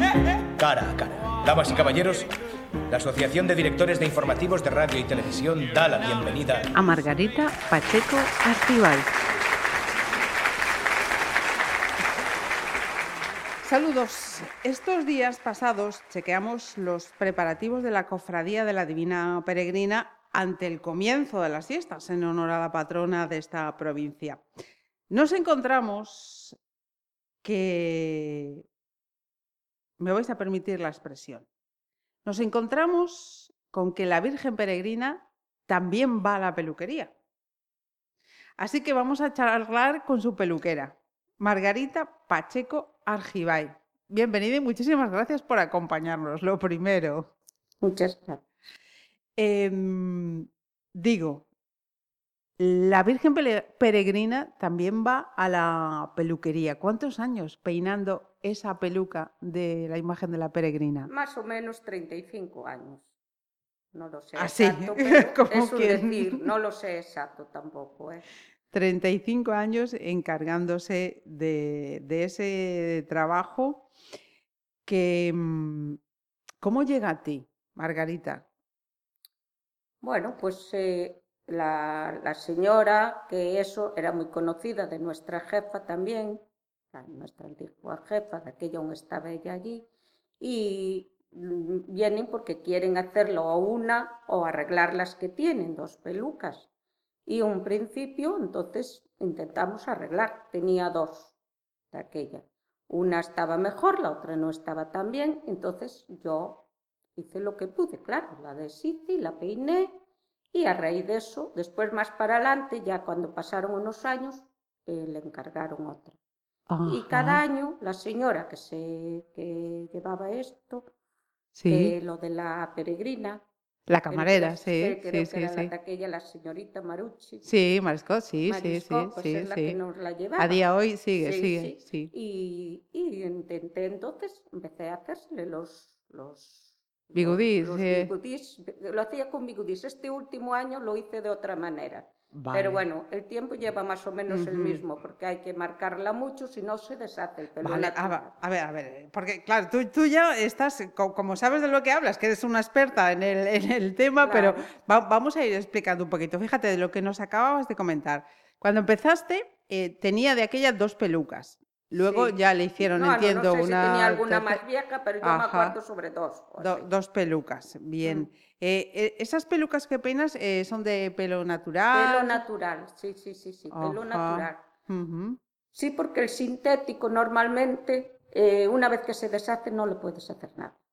Cara a cara. Damas y caballeros, la Asociación de Directores de Informativos de Radio y Televisión da la bienvenida a Margarita Pacheco Artibay. Saludos. Estos días pasados chequeamos los preparativos de la Cofradía de la Divina Peregrina ante el comienzo de las fiestas en honor a la patrona de esta provincia. Nos encontramos que, me vais a permitir la expresión, nos encontramos con que la Virgen Peregrina también va a la peluquería. Así que vamos a charlar con su peluquera, Margarita Pacheco Argibay. Bienvenida y muchísimas gracias por acompañarnos, lo primero. Muchas gracias. Em, digo, la Virgen Peregrina también va a la peluquería. ¿Cuántos años peinando esa peluca de la imagen de la peregrina? Más o menos 35 años. No lo sé ¿Ah, sí? exacto, pero es un decir, no lo sé exacto tampoco. ¿eh? 35 años encargándose de, ese trabajo que... Mm, ¿Cómo llega a ti, Margarita? Bueno, pues eh, la, señora, que eso era muy conocida de nuestra jefa también, nuestra antigua jefa, de aquella aún estaba ella allí, y vienen porque quieren hacerlo o una o arreglar las que tienen, dos pelucas. Y un principio, entonces intentamos arreglar. Tenía dos de aquella. Una estaba mejor, la otra no estaba tan bien. Entonces yo hice lo que pude, claro, la deshice la peiné. Y a raíz de eso, después más para adelante, ya cuando pasaron unos años, eh, le encargaron otra. Y cada año la señora que, se, que llevaba esto, eh, lo de la peregrina, la camarera, sí, sí, sí, sí. La aquella, la señorita Marucci. Sí, Marisco, sí, sí, sí, pues sí, es la sí. Que nos la llevaba. A día hoy sigue, sigue, sí. Y, y, intenté entonces, empecé a hacerle los, los Los, bigudís. Lo hacía con bigudís. Este último año lo hice de otra manera. Pero bueno, el tiempo lleva más o menos el mismo, porque hay que marcarla mucho, si no se deshace el pelo. Vale, a, ver, a ver, porque claro, tú, tú, ya estás, como sabes de lo que hablas, que eres una experta en el, en el tema, pero vamos a ir explicando un poquito. Fíjate de lo que nos acababas de comentar. Cuando empezaste, eh, tenía de aquellas dos pelucas. Luego ya le hicieron, entiendo, no, no sé una. Si tenía alguna más vieja, pero yo me acuerdo sobre dos. dos pelucas, bien. Eh, eh, ¿Esas pelucas que peinas eh, son de pelo natural? Pelo natural, sí, sí, sí, sí, pelo natural. Sí, porque el sintético normalmente, una vez que se deshace, no le puedes hacer nada.